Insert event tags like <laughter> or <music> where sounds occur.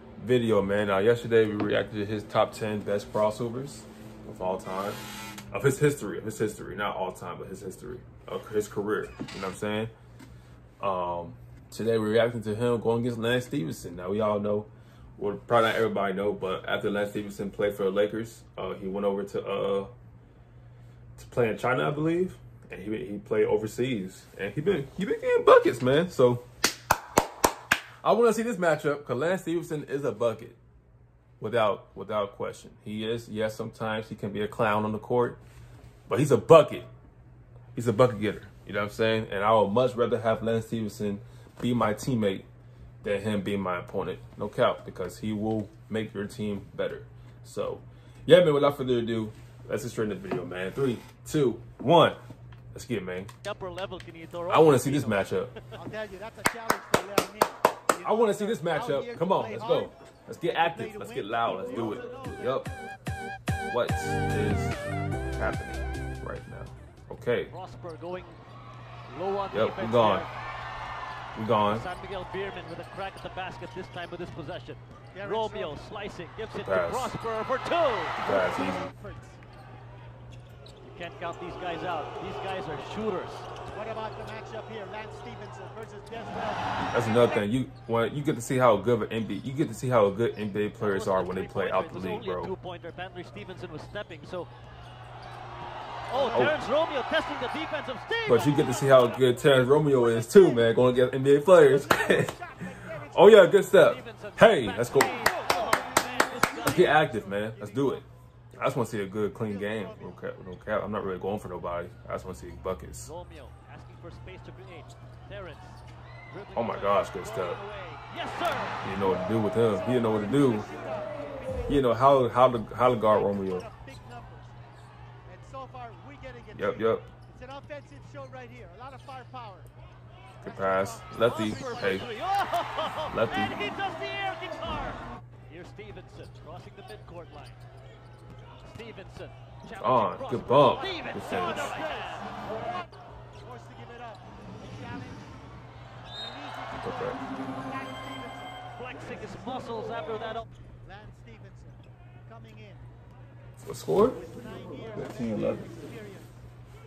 video, man. Now, yesterday we reacted to his top ten best crossovers of all time, of his history, of his history, not all time, but his history, of his career. You know what I'm saying? Um, today we're reacting to him going against Lance Stephenson. Now we all know well, probably not everybody know, but after Lance Stephenson played for the Lakers, uh, he went over to uh, to play in China, I believe, and he he played overseas, and he been he been getting buckets, man. So I want to see this matchup because Lance Stephenson is a bucket, without without question. He is. Yes, sometimes he can be a clown on the court, but he's a bucket. He's a bucket getter. You know what I'm saying? And I would much rather have Lance Stephenson be my teammate than him being my opponent. No cap, because he will make your team better. So, yeah, man, without further ado, let's just straight in the video, man. Three, two, one. Let's get it, man. Upper level, can you throw I want to see this matchup. <laughs> I'll tell you, that's a challenge for Liaoning. You I want to see this matchup. Come on, let's hard. go. Let's get active. Let's get loud. Let's do it. Yup. What is happening right now? Okay. Prosper going low on Yep, defense we gone. there. We gone. San Miguel Beermen with a crack at the basket this time with this possession. Terrence Romeo Romeo. slicing, gives it to Pass. Prosper for two. That's easy. You can't count these guys out. These guys are shooters. What about the matchup here? Lance Stephenson versus Desmond. That's another thing. You when you get to see how good of an NBA you get to see how good NBA players are when they play out the league, It was only a bro. two-pointer. Bentley Stephenson was stepping, so. Oh, oh, Terrence Romeo testing the defense of Stevens. But you get to see how good Terrence Romeo is too, man. Going against NBA players. <laughs> oh yeah, good step. Hey, let's go. Let's get active, man. Let's do it. I just want to see a good, clean game. No cap, no cap. I'm not really going for nobody. I just want to see buckets. Romeo asking for space to create. Terrence. dribbling Oh my gosh, good stuff. away. Yes, sir. He didn't know what to do with him. He didn't know what to do. He didn't know how how to how to guard Romeo. Big numbers. And so far, we're getting it. Yep, yep. It's an offensive show right here. A lot of firepower. Good pass. Lefty. Hey. Oh, Lefty. And he does the air guitar. Here's Stephenson crossing the midcourt line. Stephenson. Prosper. Good bump. Stephenson Good with finish. the right hand. Forced to give it up. A challenge. And an easy Okay. control. Lance Stephenson. Flexing his muscles after that. Lance Stephenson coming in What score? with nine years of 13, 11.